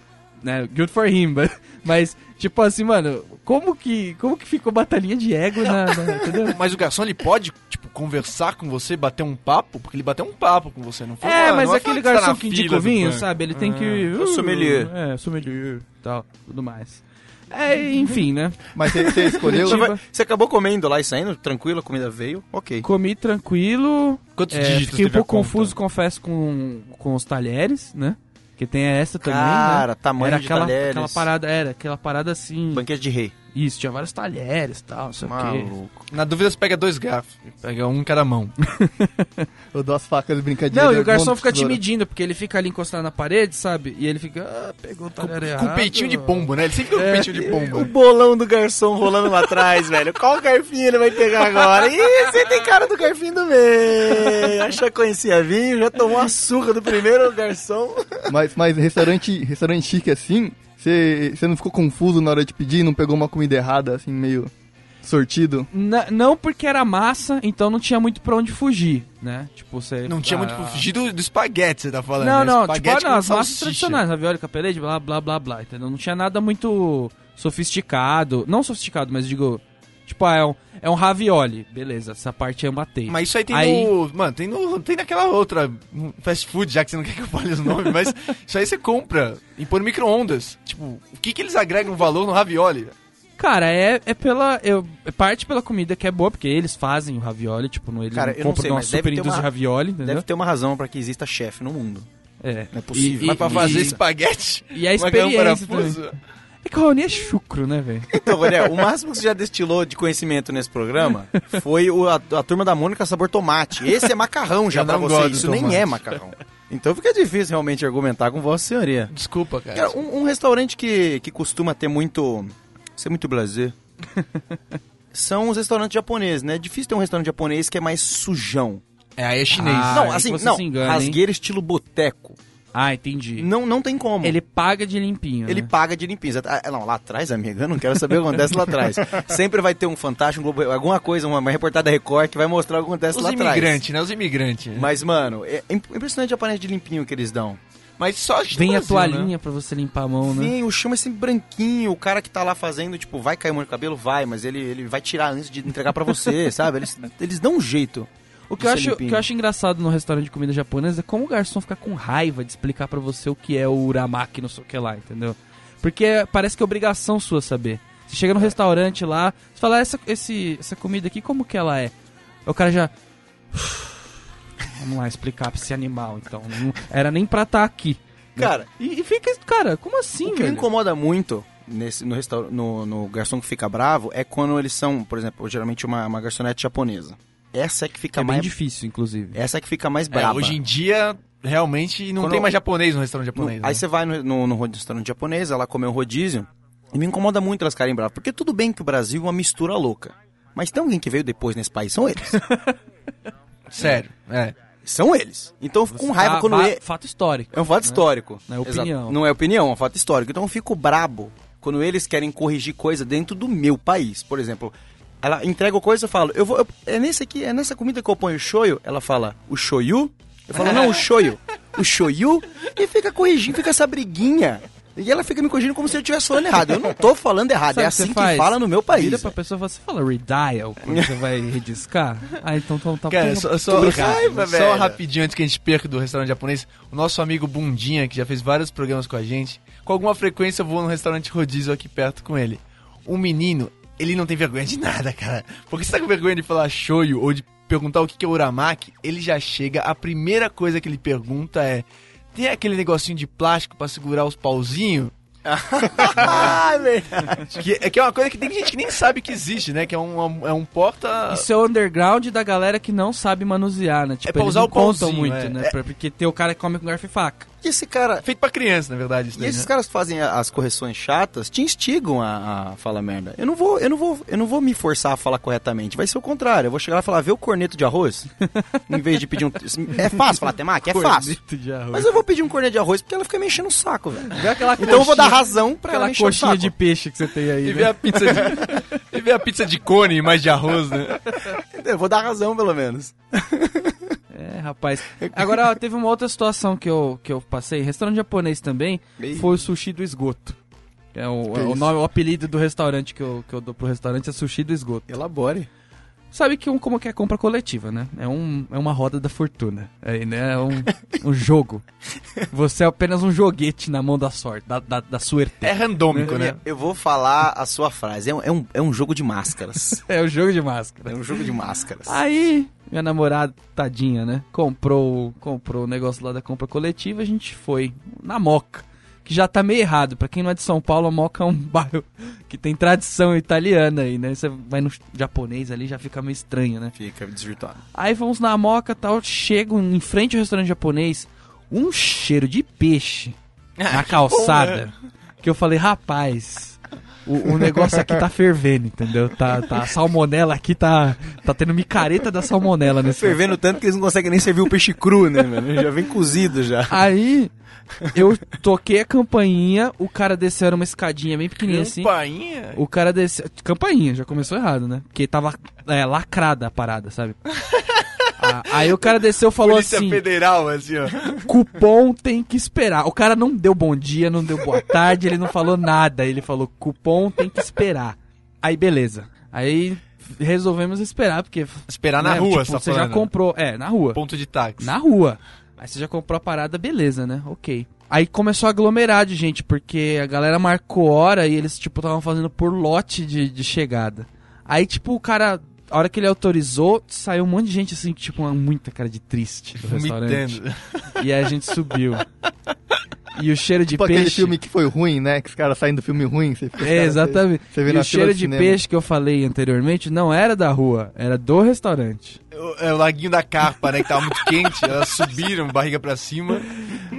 Né, good for him, but- mas, tipo assim, mano, como que, como que ficou batalhinha de ego na. na- entendeu? Mas o garçom, ele pode, tipo, conversar com você, bater um papo? Porque ele bateu um papo com você, não foi? É, Ah, mas não aquele falar tá garçom na que fila indica o do vinho, banco. É, um sabe? Ele tem que. o sommelier. É, sommelier tal, tudo mais. É, enfim, né? Mas você, você escolheu. Você, vai- você acabou comendo lá e saindo, tranquilo, a comida veio, ok. Comi tranquilo. Quantos é, dígitos fiquei um teve a pouco conta? confuso, confesso, com, com os talheres, né? Que tem essa também, né? Cara, tamanho Era de aquela, talheres. aquela parada, era aquela parada assim. Banquete de rei. Isso, tinha vários talheres e tal, não sei o quê. Maluco. Na dúvida, você pega dois garfos. Pega um em cada mão. Eu dou as facas brincadinhas. Não, e eu o garçom monto fica te tesoura. medindo, porque ele fica ali encostado na parede, sabe? E ele fica, ah, pegou o talher Com errado. um peitinho de pombo, né? Ele sempre tem um É. peitinho de O pombo. bolão do garçom rolando lá atrás, velho. Qual garfinho ele vai pegar agora? Ih, você tem cara do garfinho do meio. Acho que conhecia vinho, já tomou a surra do primeiro garçom. Mas, mas restaurante, restaurante chique assim, você, você não ficou confuso na hora de pedir, não pegou uma comida errada, assim, meio sortido? Na- não porque era massa, então não tinha muito pra onde fugir, né? Tipo, você. Não tinha muito Ah, pra fugir do, do espaguete, você tá falando. Não, né? não, tipo, espaguete ah, não, com as massas salsicha. tradicionais, ravioli, capelete, blá, blá, blá, blá, entendeu? Não tinha nada muito sofisticado, não sofisticado, mas digo, tipo, ah, é um, é um ravioli, beleza, essa parte eu matei. Mas isso aí tem Aí- no. Mano, tem no. Tem naquela outra. no Fast food, já que você não quer que eu fale os nomes, mas isso aí você compra e põe no micro-ondas. Tipo, o que que eles agregam valor no ravioli? Cara, é, é pela, eu, é parte pela comida que é boa, porque eles fazem o ravioli, tipo, no, eles Cara, eu não compram sei, uma mas deve super ter indústria de uma- ravioli, entendeu? Deve ter uma razão pra que exista chefe no mundo. É. Não é possível. E- Mas pra e- fazer e- espaguete. E a vai ganhar um experiência parafuso. também. É que o Raoni é chucro, né, velho? Então, Daniel, o máximo que você já destilou de conhecimento nesse programa foi o- a, a turma da Mônica Sabor Tomate. Esse é macarrão já Eu pra não você. gosto de Isso nem tomate. é macarrão. Então fica difícil realmente argumentar com Vossa Senhoria. Desculpa, cara. Cara, um, um restaurante que, que costuma ter muito. ser muito blazer. são os restaurantes japoneses, né? É difícil ter um restaurante japonês que é mais sujão. É, aí é chinês. Ah, não, aí assim, você não. se engana, rasgueira estilo boteco. Ah, entendi. Não, não tem como. Ele paga de limpinho, Ele né? paga de limpeza. Ah, não, lá atrás, amiga, eu não quero saber o que acontece lá atrás. Sempre vai ter um fantástico, um Globo, alguma coisa, uma, uma reportada da Record que vai mostrar o que acontece Os lá atrás. imigrantes, né? Os imigrantes. Mas, Mas, mano, é imp- impressionante a panela de limpinho que eles dão. só acho que Vem no a Brasil, né? toalhinha pra você limpar a mão, né? Sim, o chão é sempre branquinho, o cara que tá lá fazendo, tipo, vai cair mão no cabelo? Vai, mas ele, ele vai tirar antes de entregar pra você, sabe? Eles, eles dão um jeito. O é que, eu de ser acho, é limpinho. que eu acho engraçado no restaurante de comida japonesa é como o garçom fica com raiva de explicar pra você o que é o uramaki, não sei o que lá, entendeu? Porque parece que é obrigação sua saber. Você chega É. no restaurante lá, você fala, "Ah, essa, esse- essa comida aqui, como que ela é? Aí o cara já. Vamos lá explicar pra esse animal, então. Não era nem pra estar aqui. né? Cara, E, e fica. Cara, como assim, o que me velho? incomoda muito nesse, no, restaur- no, no garçom que fica bravo é quando eles são, por exemplo, geralmente uma, uma garçonete japonesa. Essa é que fica É bem mais difícil, inclusive. Essa é que fica mais É, brava. hoje em dia, realmente, não Quando- tem mais japonês no restaurante No- japonês. né? aí você vai no, no, no restaurante japonês, ela comeu um rodízio, e me incomoda muito elas ficarem bravas, porque tudo bem que o Brasil é uma mistura louca, mas tem alguém que veio depois nesse país, são eles. Sério, é. são eles. Então eu fico com raiva Fa- quando... fa- e- Ah, Fato histórico. É um fato histórico. tá Não é Exato. opinião. Não é opinião, é um fato histórico. Então eu fico brabo quando eles querem corrigir coisa dentro do meu país. Por exemplo, ela entrega coisa eu falo, eu vou. eu- é nesse aqui, é nessa comida que eu ponho o shoyu? Ela fala, o shoyu? Eu falo, não, o shoyu. O shoyu? E fica corrigindo, fica essa briguinha. E ela fica me corrigindo como se eu estivesse falando errado. Eu não tô falando errado, Sabe é o você assim que faz? fala no meu país. Vira pra pessoa e fala, você fala redial quando você vai rediscar? Ah, então tá, tá Cara, tudo- só, só, tudo errado. só velho. rapidinho antes que a gente perca do restaurante japonês. O nosso amigo Bundinha, que já fez vários programas com a gente, com alguma frequência eu vou no restaurante rodízio aqui perto com ele. O menino, ele não tem vergonha de nada, cara. Porque você tá com vergonha de falar shoyu ou de perguntar o que que é uramaki, ele já chega, a primeira coisa que ele pergunta é: tem aquele negocinho de plástico pra segurar os pauzinhos? Ai, verdade. Que, é que é uma coisa que tem gente que nem sabe que existe, né? Que é um, é um porta. Isso é o underground da galera que não sabe manusear, né? Tipo, pra eles usar não o contam pãozinho, muito, é. né? Pra- Porque tem o cara que come com garfo e faca. que esse cara. Feito pra criança, na verdade, isso E daí, esses né? caras que fazem a- as correções chatas te instigam a, a falar merda. Eu não vou, eu não vou, eu não vou me forçar a falar corretamente. Vai ser o contrário. Eu vou chegar lá e falar, "Ah, vê o corneto de arroz. em vez de pedir um. É fácil falar temaki, é né? fácil. De arroz. Mas eu vou pedir um corneto de arroz porque ela fica me enchendo o saco, velho. Vê aquela Então eu vou dar coxinha- razão pra ela Aquela me encher o saco. coxinha de peixe que você tem aí, E ver né? a pizza de... e ver a pizza de cone, mais de arroz, né? Eu vou dar razão, pelo menos. É, rapaz. Agora, ó, teve uma outra situação que eu, que eu passei. Restaurante japonês também. Ih. Foi o sushi do esgoto. É o, Que é o isso? nome, o apelido do restaurante que eu, que eu dou pro restaurante é sushi do esgoto. Elabore. Sabe que um como que é compra coletiva, né? É, um, é uma roda da fortuna. Aí, né? É um, um jogo. Você é apenas um joguete na mão da sorte, da, da, da suerte. É randômico, né? Eu vou falar a sua frase. É um, é um, é um jogo de máscaras. É o jogo de máscara. é um jogo de máscaras. Aí, minha namorada, tadinha, né? Comprou, comprou o negócio lá da compra coletiva, a gente foi na Moca. Que já tá meio errado. Pra quem não é de São Paulo, a Moca é um bairro que tem tradição italiana aí, né? Você vai no japonês ali, já fica meio estranho, né? Fica desvirtuado. Aí vamos na Moca tal, chego em frente ao restaurante japonês, um cheiro de peixe na calçada. Que eu falei, rapaz, o, o negócio aqui tá fervendo, entendeu? Tá, tá, a salmonela aqui tá, tá tendo micareta da salmonela nesse Fervendo tanto que eles não conseguem nem servir o peixe cru, né, mano? Já vem cozido já. Aí eu toquei a campainha, o cara desceu, era uma escadinha bem Um pequenininha assim. Campainha? O cara desceu. Campainha, já começou errado, né? Porque tava é, lacrada a parada, sabe? Ah, Aí o cara desceu e falou Polícia assim. Federal, assim, ó. Cupom tem que esperar. O cara não deu bom dia, não deu boa tarde, ele não falou nada. Ele falou cupom tem que esperar. Aí beleza. Aí resolvemos esperar, porque. Esperar Tá na né, rua, tipo, só Você já comprou. É, na rua. Ponto de táxi. Na rua. Aí você já comprou a parada, beleza, né? Ok. Aí começou a aglomerar de gente, porque a galera marcou hora e eles, tipo, estavam fazendo por lote de, de chegada. Aí, tipo, o cara, a hora que ele autorizou, saiu um monte de gente, assim, tipo, uma muita cara de triste do restaurante. Vomitando. E aí a gente subiu. E o cheiro de Tipo aquele peixe. filme que foi ruim, né? Que os caras saem do filme ruim. Você fica, É, exatamente. Você vê e na o fila cheiro do de cinema. peixe que eu falei anteriormente não era da rua, era do restaurante. O, é, o laguinho da carpa, né? Que tava muito quente. Elas subiram, barriga pra cima.